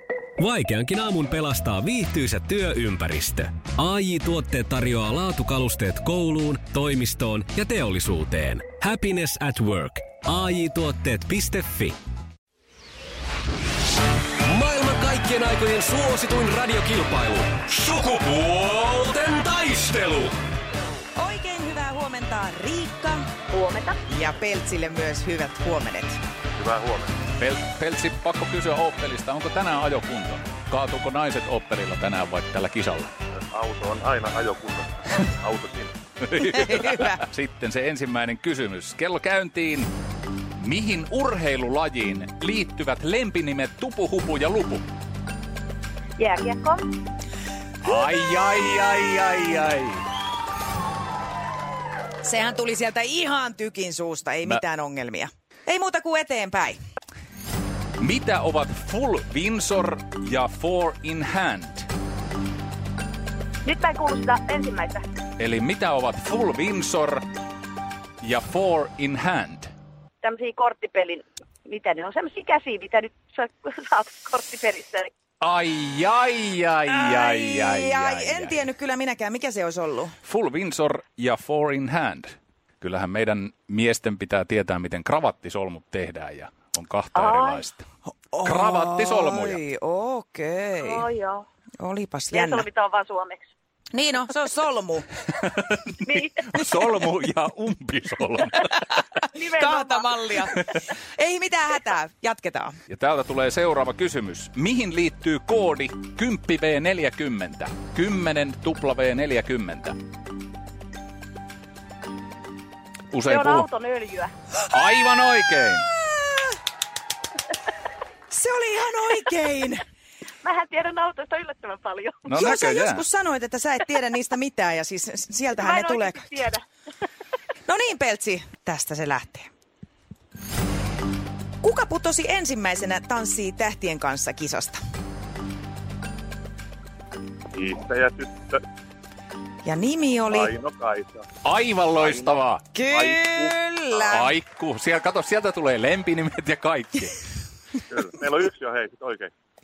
Vaikeankin aamun pelastaa viihtyisä työympäristö. AI Tuotteet tarjoaa laatukalusteet kouluun, toimistoon ja teollisuuteen. Happiness at work. AJ Tuotteet.fi Maailman kaikkien aikojen suosituin radiokilpailu. Sukupuolten taistelu. Oikein hyvää huomenta Riikka. Huomenta. Ja Peltsille myös hyvät huomenet. Hyvää huomenta. Pel- Peltsi, pakko kysyä Opelista, onko tänään ajokunto? Kaatuuko naiset Opelilla tänään vai tällä kisalla? Auto on aina ajokunnossa. Auto siinä. Hyvä. Sitten se ensimmäinen kysymys. Kello käyntiin. Mihin urheilulajiin liittyvät lempinimet Tupu, Hupu ja Lupu? Jääkiekko. Ai, ai, ai, ai, ai. Sehän tuli sieltä ihan tykin suusta, ei Mä- mitään ongelmia. Ei muuta kuin eteenpäin. Mitä ovat Full Windsor ja Four in Hand? Nyt mä en kuulu sitä ensimmäistä. Eli mitä ovat Full Windsor ja Four in Hand? Tämmöisiä korttipelin, mitä ne on, semmoisia käsiä, mitä nyt sä saat korttipelissä. Niin- Ai, ai, ai, ai, ai, ai, ai, en tiennyt kyllä minäkään, mikä se olisi ollut. Full Windsor ja Four in Hand. Kyllähän meidän miesten pitää tietää, miten kravattisolmut tehdään ja on kahta Ai. erilaista. Kravattisolmuja. Ai, okei. Oh, joo. Olipas Ja se Niin. jännä. on mitä on vaan suomeksi. Niin no, se on solmu. Niin, Solmu ja umpisolmu. nimenomaan. Kahta mallia. Ei mitään hätää, jatketaan. Ja täältä tulee seuraava kysymys. Mihin liittyy koodi 10V40? 10 W40. Se Usein on puhut... auton öljyä. Aivan oikein. Se oli ihan oikein. Mähän tiedän autoista yllättävän paljon. No Joo, sä näköjään. joskus sanoit, että sä et tiedä niistä mitään ja siis s- sieltähän Mä ne en tulee. oikeasti tiedä. No niin, Peltsi, tästä se lähtee. Kuka putosi ensimmäisenä tanssii tähtien kanssa kisasta? Hiihtäjä tyttö. Ja nimi oli... Aino Kaisa. Aivan loistavaa. Kyllä! Aikku. Siellä, kato, sieltä tulee lempinimet ja kaikki. Kyllä. Meillä on yksi jo hei, sit oikein.